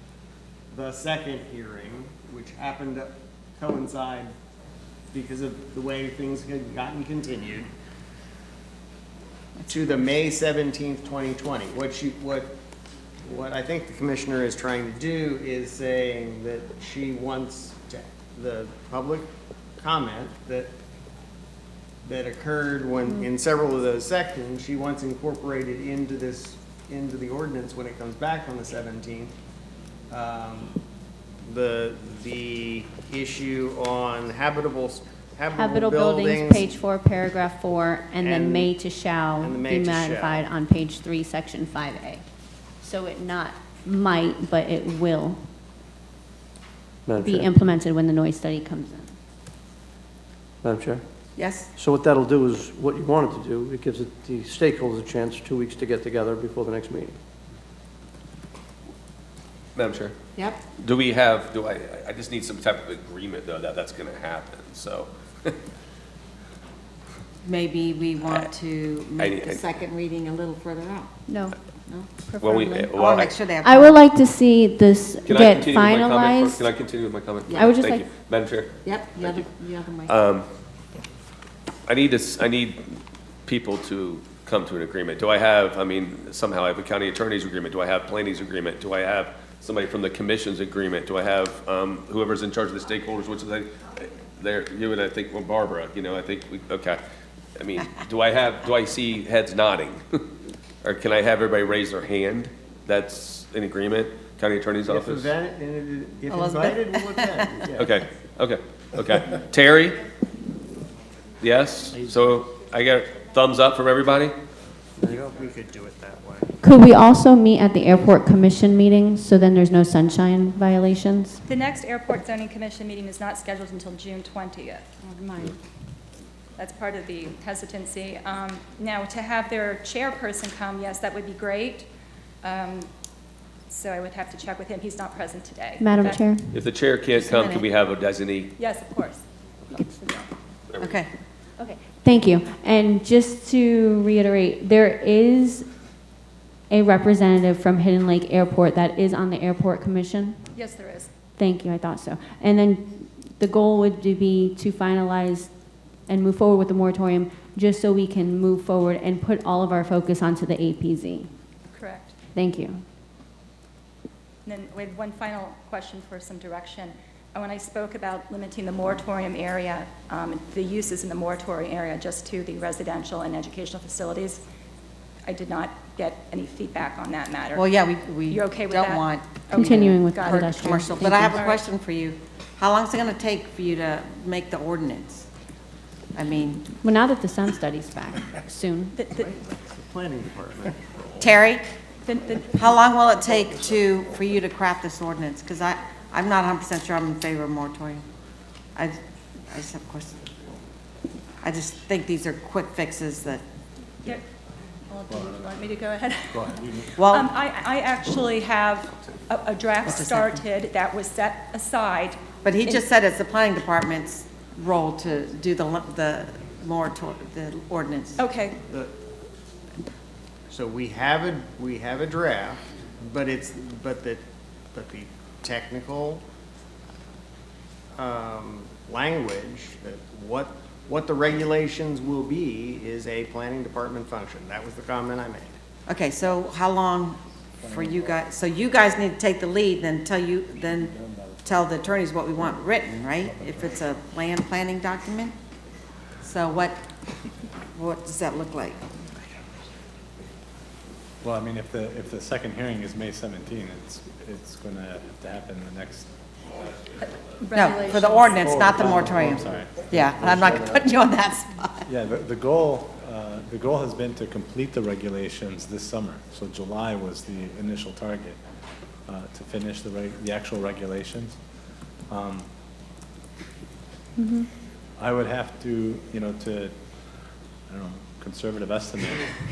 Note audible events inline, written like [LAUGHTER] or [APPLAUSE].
the second hearing, which happened to coincide because of the way things had gotten continued, to the May seventeenth, twenty twenty. What you, what, what I think the commissioner is trying to do is saying that she wants to- the public comment that, that occurred when, in several of those sections, she wants incorporated into this, into the ordinance when it comes back on the seventeenth. Um, The, the issue on habitable, Habitable habitable buildings, page four, paragraph four, and then And- may to shall and the may be to shall. modified on page three, section five A. So it not might, but it will Madam be Chair. implemented when the noise study comes in. Madam Chair. Yes, So what that'll do is, what you wanted to do, it gives it- the stakeholders a chance, two weeks to get together before the next meeting. Madam Chair, yep. do we have, do I, I- I just need some type of agreement, though, that that's going to happen, so. Maybe we want to make the I- second reading a little further out, No, no? when we- preferably. I well, want to make sure they have. I would like to see this Can I get continue with my comment first? Can I finalized. continue with my comment? Yeah. I would just Thank like- you. Madam Chair, Yep, the other, the other mic. Uh, I need this, I need people to come to an agreement. Do I have, I mean, somehow I have a county attorney's agreement, do I have planning's agreement? Do I have somebody from the commission's agreement? Do I have um, whoever's in charge of the stakeholders, which is like, there, you and I think, well, Barbara, you know, I think, we okay. I mean, do I have, do I see heads nodding? [LAUGHS] Or can I have everybody raise their hand? That's in agreement, county attorney's If office? event- if Elizabeth. invited, we'll attend. yeah. Okay, okay, okay. Terry? Yes? So I got thumbs up from everybody? We could do it that way. Could we also meet at the airport commission meeting, so then there's no sunshine violations? The next Airport Zoning Commission meeting is not scheduled until June 20th. Mine. That's part of the hesitancy. Um, Now, to have their chairperson come, yes, that would be great. Um, So I would have to check with him. He's not present today. Madam But- Chair? If the chair can't come, can we have a designee? Yes, of course. Okay, Okay, thank you. And just to reiterate, there is a representative from Hidden Lake Airport that is on the airport commission. Yes, there is. Thank you, I thought so. And then the goal would be to finalize and move forward with the moratorium, just so we can move forward and put all of our focus onto the APZ. Correct. Thank you. And then we have one final question for some direction. Uh, When I spoke about limiting the moratorium area, um, the uses in the moratorium area just to the residential and educational facilities, I did not get any feedback on that matter. well, yeah, we, we You're okay with don't that? want. Continuing with Got it. Industrial. Commercial, but Thank I you. have a question for you. How long is it going to take for you to make the ordinance? I mean, Well, now that the sun study's back soon, The- the- Planning department. Terry, the- the- how long will it take to, for you to craft this ordinance? Because I, I'm not 100% sure I'm in favor of moratorium. I, I just have questions. I just think these are quick fixes that, yeah. Well, do you want me to go ahead? well. Um, I, I actually have a a draft Just a second. started that was set aside. But he just said it's the planning department's role to do the, lo- the moratorium, the ordinance. Okay, So we have a, we have a draft, but it's, but the, but the technical um, language, that what, what the regulations will be is a planning department function. That was the comment I made. Okay, so how long for you guys, so you guys need to take the lead, then tell you, then tell the attorneys what we want written, right? If it's a land planning document? So what, what does that look like? Well, I mean, if the, if the second hearing is May 17, it's, it's going to have to happen the next, No, for regulations. the ordinance, not the Oh, oh, moratorium. I'm sorry. Yeah, and I'm not putting you on that spot. yeah, the, the goal, uh, the goal has been to complete the regulations this summer. So July was the initial target uh, to finish the, reg- the actual regulations. Um, I would have to, you know, to, I don't know, conservative estimate,